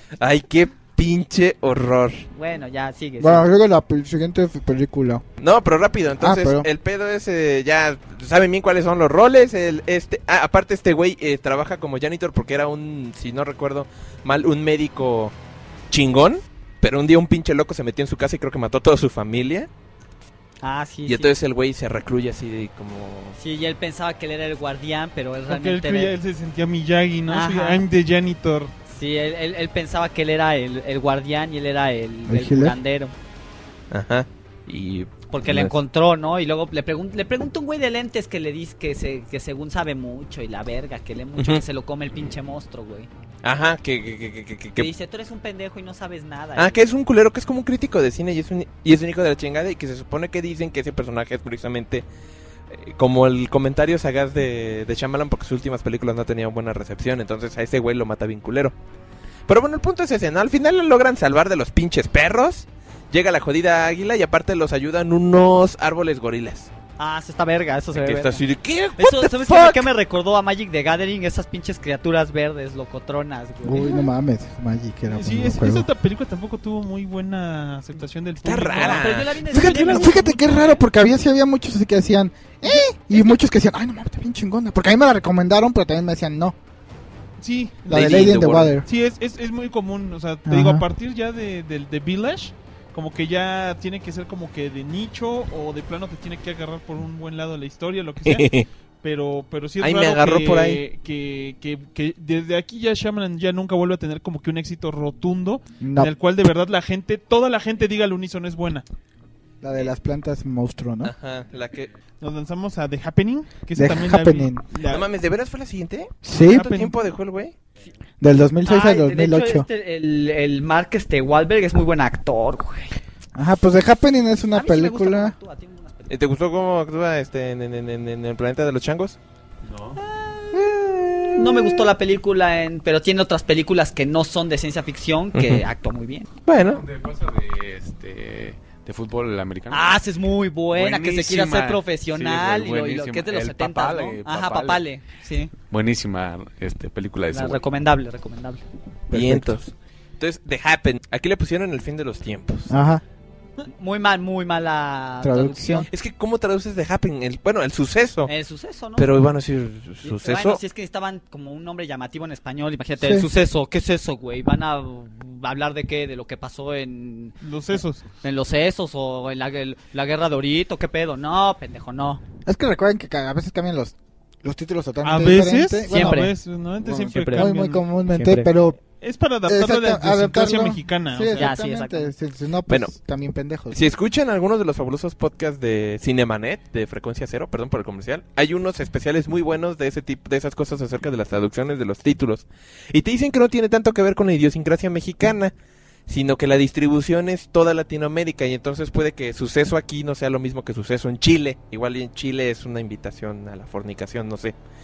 Ay, qué pinche horror. Bueno, ya, sigue. bueno, sigue. luego la pe- siguiente f- película. No, pero rápido, entonces pero- el pedo es, eh, ya saben bien cuáles son los roles, el, este, ah, aparte este güey eh, trabaja como janitor porque era un, si no recuerdo mal, un médico chingón, pero un día un pinche loco se metió en su casa y creo que mató a toda su familia, Ah, sí, y sí. entonces el güey se recluye así de como... Sí, y él pensaba que él era el guardián, pero él Porque él, realmente... creía- era- él se sentía Miyagi, ¿no? Soy- Ajá. I'm the janitor. Sí, él, él- él pensaba que él era el, el guardián y él era el, ¿El el healer? curandero. Ajá. Y Porque le Yes. encontró, ¿no? Y luego le, pregun le pregunta un güey de lentes que le dice que, se que según sabe mucho y la verga, que lee mucho, Ujú. que se lo come el pinche monstruo, güey. ajá, que, que, que- que- que- que- Que dice, tú eres un pendejo y no sabes nada. Ah, Y- que es un culero que es como un crítico de cine y es un, y es un hijo de la chingada y que se supone que dicen que ese personaje es precisamente eh, como el comentario sagaz de, de Shyamalan porque sus últimas películas no tenían buena recepción, entonces a ese güey lo mata bien culero. Pero bueno, el punto es ese, ¿no? Al final lo logran salvar de los pinches perros, llega la jodida águila y aparte los ayudan unos árboles gorilas. Ah, eso está verga, eso se ve que está verga. así de, ¿qué? What Eso, the ¿sabes qué, fuck? me- qué me recordó a Magic the Gathering? Esas pinches criaturas verdes, locotronas, güey. Uy, no mames, Magic era Sí, buen es- juego. esa ta- película tampoco tuvo muy buena aceptación del Está público. rara. Pero yo la vi en el Fíjate, cine, me gustó fíjate que es mucho, raro ¿eh? porque había sí había muchos así que decían eh y muchos que decían ay no mames está bien chingona porque a mí me la recomendaron pero también me decían no Sí, la de Lady in the Water sí es, es, es muy común. O sea, te digo, Ajá. a partir ya de, del de Village, como que ya tiene que ser como que de nicho o de plano te tiene que agarrar por un buen lado la historia, lo que sea. pero pero sí es Ahí me raro agarró que, por ahí. Que, que, que desde aquí ya Shaman ya nunca vuelve a tener como que un éxito rotundo no en el cual de verdad la gente toda la gente diga al unísono es buena la de las plantas monstruo no Ajá, la que... nos lanzamos a The Happening que esa The también la vi- Happening. la- No mames, ¿de veras fue la siguiente? sí Ah, ¿Cuánto pues- tiempo dejó el güey? del 2006 al Ay, de hecho, 2008 este, el, el Mark este, Wahlberg es muy buen actor, güey. ajá pues The Happening es A una mí sí me gusta cómo película actúa, tiene unas películas. Eh, ¿Te gustó cómo actúa este en, en- en- en el planeta de los changos? Eh, No me gustó la película, en, pero tiene otras películas que no son de ciencia ficción que Ujú. actúa muy bien. Bueno, Donde pasa de este de fútbol americano. Ah, esa es muy buena, que se quiere hacer Buenísima. profesional Sí, y, güey, lo, y lo buenísima. que es de los El 70. Papale, ¿no? Ajá, Papale. papale. Sí, Buenísima este película de La- ese güey. recomendable, recomendable. vientos. Entonces, The Happen. Aquí le pusieron el fin de los tiempos. ajá Muy mal, muy mala Traducción. traducción. Es que, ¿cómo traduces The Happen? El, bueno, el suceso. El suceso, Eh, ¿no? Pero iban a decir Y- suceso. Bueno, si es que estaban como un nombre llamativo en español, imagínate, Sí. el suceso, ¿qué es eso, güey? ¿Van a uh, hablar de qué? ¿De lo que pasó en, los sesos en los sesos o en la, el- la guerra de Orito? ¿Qué pedo? No, pendejo, no. es que recuerden que ca- a veces cambian los los títulos a totalmente veces diferentes. Bueno, Siempre. a veces, normalmente Bueno, siempre, siempre. muy cambian. muy comúnmente Siempre. pero es para adaptarlo a la exacta- idiosincrasia adaptarlo. mexicana sí o sea, ya, sí, exactamente exacto. Si- si no pues Bueno. también pendejos Si escuchan algunos de los fabulosos podcasts de Cinemanet, de Frecuencia Cero, perdón por el comercial, hay unos especiales muy buenos de ese tipo, de esas cosas acerca de las traducciones de los títulos. Y te dicen que no tiene tanto que ver con la idiosincrasia mexicana, sino que la distribución es toda Latinoamérica y entonces puede que suceso aquí no sea lo mismo que suceso en Chile. Igual y en Chile es una invitación a la fornicación, no sé.